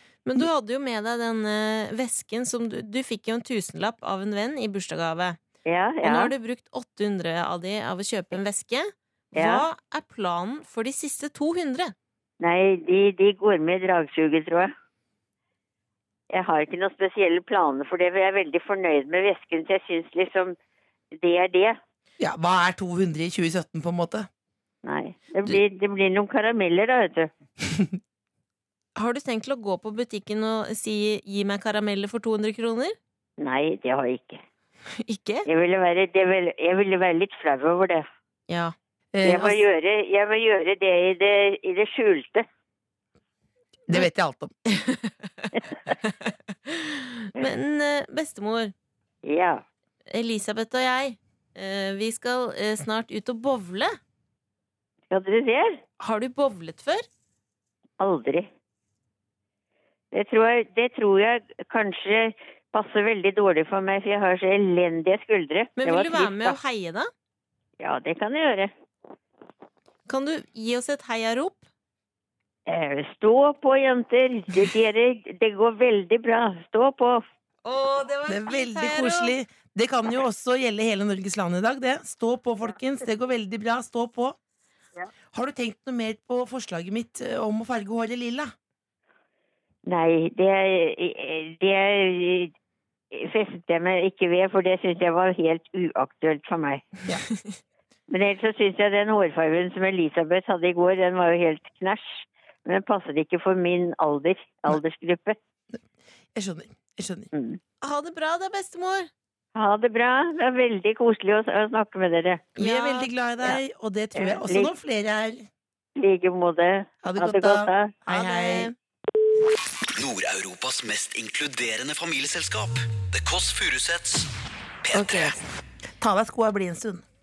Men du hadde jo med deg den eh, vesken som du, du fikk jo en tusenlapp av en venn i bursdagsgave. Ja, Og nå ja. har du brukt 800 av de av å kjøpe en veske. Ja. Hva er planen for de siste 200? Nei, de, de går med i dragsuget, tror jeg. Jeg har ikke noen spesielle planer for det, for jeg er veldig fornøyd med vesken, så jeg syns liksom det er det. Ja, hva er 200 i 2017, på en måte? Nei. Det blir, det blir noen karameller, da, vet du. Har du tenkt til å gå på butikken og si 'gi meg karameller for 200 kroner'? Nei, det har jeg ikke. Ikke? Jeg ville være, det vil, jeg ville være litt flau over det. Ja. Eh, Jeg må altså, gjøre, jeg må gjøre det, i det i det skjulte. det vet jeg alt om. Men eh, bestemor, Ja. Elisabeth og jeg, eh, vi skal eh, snart ut og bowle. Skal dere se? Har du bowlet før? Aldri. Det tror, jeg, det tror jeg kanskje passer veldig dårlig for meg, for jeg har så elendige skuldre. Men Det var vil du være trist, med da. og heie, da? Ja, det kan jeg gjøre. Kan du gi oss et heiarop? Eh, Stå på, jenter. Det, dere, det går veldig bra. Stå på. Å, det var Det er fint, veldig Taro. koselig. Det kan jo også gjelde hele Norges land i dag. Det. Stå på, folkens. Det går veldig bra. Stå på. Ja. Har du tenkt noe mer på forslaget mitt eh, om å farge håret lilla? Nei, det, det festet jeg meg ikke ved, for det syns jeg var helt uaktuelt for meg. Ja. Men ellers så syns jeg den hårfargen som Elisabeth hadde i går, den var jo helt knæsj. Men den passer ikke for min alder, aldersgruppe. Jeg skjønner. Jeg skjønner. Mm. Ha det bra da, bestemor. Ha det bra. Det er veldig koselig å, å snakke med dere. Vi er Ja. veldig glad i deg, og det tror jeg også Lik- noen flere er. I like måte. Ha det Ha godt, da. Hei, Ha hei. det. Nord-Europas mest inkluderende familieselskap. The Kåss Furuseths. P3. Ok, Ta av deg skoa, bli en stund.